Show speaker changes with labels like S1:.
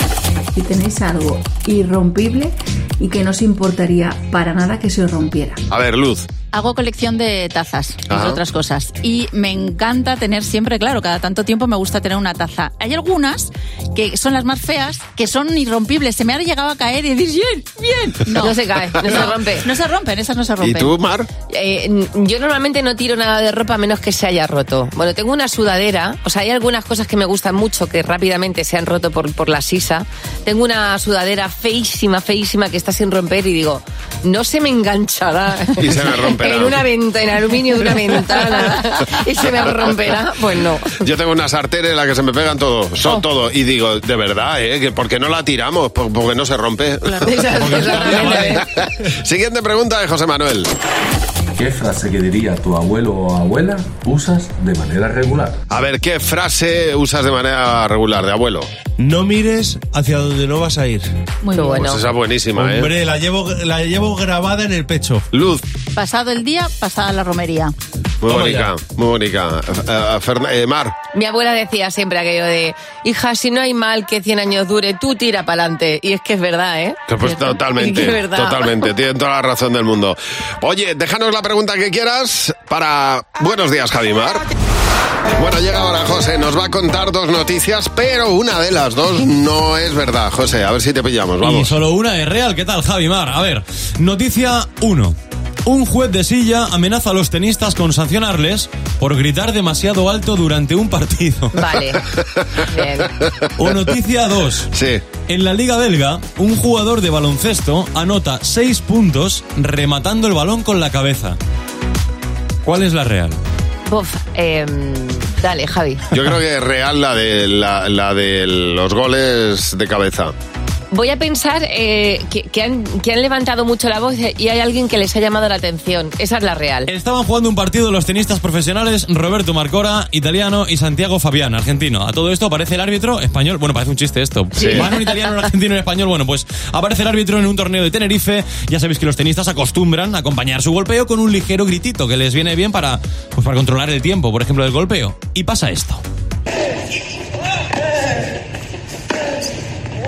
S1: Si tenéis algo irrompible y que no os importaría para nada que se os rompiera.
S2: A ver, Luz.
S3: Hago colección de tazas,
S2: Ajá.
S3: entre otras cosas. Y me encanta tener siempre, claro, cada tanto tiempo me gusta tener una taza. Hay algunas que son las más feas, que son irrompibles. Se me ha llegado a caer y decir, bien, bien. No,
S4: No se cae, no se rompe.
S3: No se rompen, esas no se
S2: ¿Y
S3: rompen.
S2: tú, Mar?
S4: Eh, n- yo normalmente no tiro nada de ropa a menos que se haya roto. Bueno, tengo una sudadera, o sea, hay algunas cosas que me gustan mucho que rápidamente se han roto por, por la sisa. Tengo una sudadera feísima, feísima que está sin romper y digo, no se me enganchará.
S2: Y se me romperá.
S4: En una ventana, en aluminio de una ventana. y se me romperá. Pues no. Oh.
S2: Yo tengo una sartén en la que se me pegan todo, son todo. Y digo, de verdad, ¿eh? Que ¿Por qué no la tiramos? ¿Por- Porque no se rompe. Siguiente pregunta de José Manuel.
S5: ¿Qué frase que diría tu abuelo o abuela usas de manera regular?
S2: A ver, ¿qué frase usas de manera regular de abuelo?
S6: No mires hacia donde no vas a ir.
S3: Muy
S2: Pues esa es buenísima, ¿eh?
S6: Hombre, la llevo, la llevo grabada en el pecho.
S2: Luz.
S3: Pasado el día, pasada la romería.
S2: Muy bonita, muy bonita. Eh, Ferna- eh, Mar.
S4: Mi abuela decía siempre aquello de, hija, si no hay mal que 100 años dure, tú tira para adelante. Y es que es verdad, ¿eh?
S2: Pues
S4: Es
S2: totalmente,
S4: verdad.
S2: totalmente, tienen toda la razón del mundo. Oye, déjanos la pregunta que quieras para Buenos días, Javimar. Bueno, llega ahora José, nos va a contar dos noticias, pero una de las dos no es verdad. José, a ver si te pillamos,
S7: Y
S2: vamos.
S7: solo una es real. ¿Qué tal, Javi Mar? A ver, noticia 1. Un juez de silla amenaza a los tenistas con sancionarles por gritar demasiado alto durante un partido.
S4: Vale.
S7: O noticia 2.
S2: Sí.
S7: En la Liga Belga, un jugador de baloncesto anota 6 puntos rematando el balón con la cabeza. ¿Cuál es la real?
S4: Buf, eh, dale, Javi.
S2: Yo creo que es real la de, la, la de los goles de cabeza.
S4: Voy a pensar eh, que, que han, que han levantado mucho la voz y hay alguien que les ha llamado la atención. Esa es la real.
S7: Estaban jugando un partido los tenistas profesionales Roberto Marcora, italiano, y Santiago Fabián, argentino. A todo esto aparece el árbitro español. Bueno, parece un chiste esto.
S2: Sí.
S7: Van un italiano, un argentino y un español. Bueno, pues aparece el árbitro en un torneo de Tenerife. Ya sabéis que los tenistas acostumbran a acompañar su golpeo con un ligero gritito que les viene bien para, pues, para controlar el tiempo, por ejemplo, del golpeo. Y pasa esto.